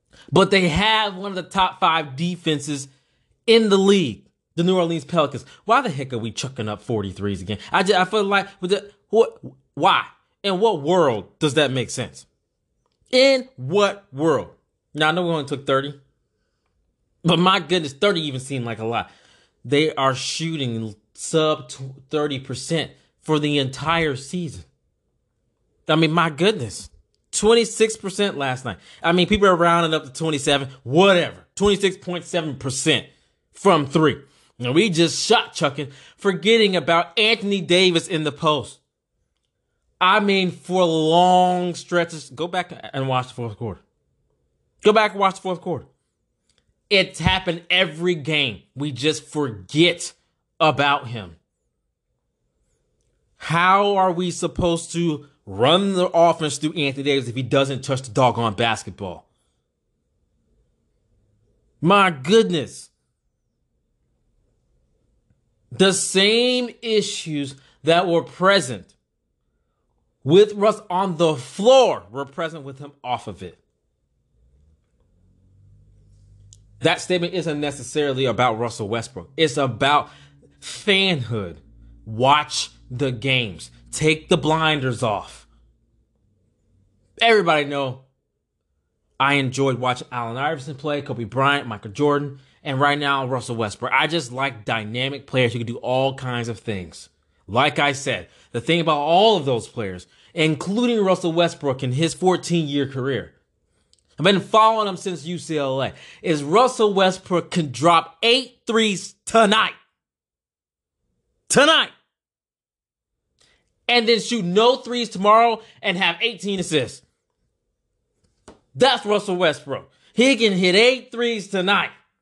but they have one of the top five defenses in the league. The New Orleans Pelicans. Why the heck are we chucking up 43s again? I just, I feel like the what why? In what world does that make sense? In what world? Now I know we only took 30. But my goodness, 30 even seemed like a lot. They are shooting sub 30% for the entire season. I mean, my goodness. 26% last night. I mean, people are rounding up to 27, whatever. 26.7% from three. And we just shot chucking, forgetting about Anthony Davis in the post. I mean, for long stretches. Go back and watch the fourth quarter. Go back and watch the fourth quarter. It's happened every game. We just forget about him. How are we supposed to run the offense through Anthony Davis if he doesn't touch the doggone basketball? My goodness. The same issues that were present with Russ on the floor were present with him off of it. That statement isn't necessarily about Russell Westbrook. It's about fanhood. Watch the games. Take the blinders off. Everybody know I enjoyed watching Allen Iverson play, Kobe Bryant, Michael Jordan, and right now Russell Westbrook. I just like dynamic players who can do all kinds of things. Like I said, the thing about all of those players, including Russell Westbrook in his 14 year career, I've been following him since UCLA, is Russell Westbrook can drop eight threes tonight. Tonight and then shoot no threes tomorrow and have 18 assists. That's Russell Westbrook. He can hit eight threes tonight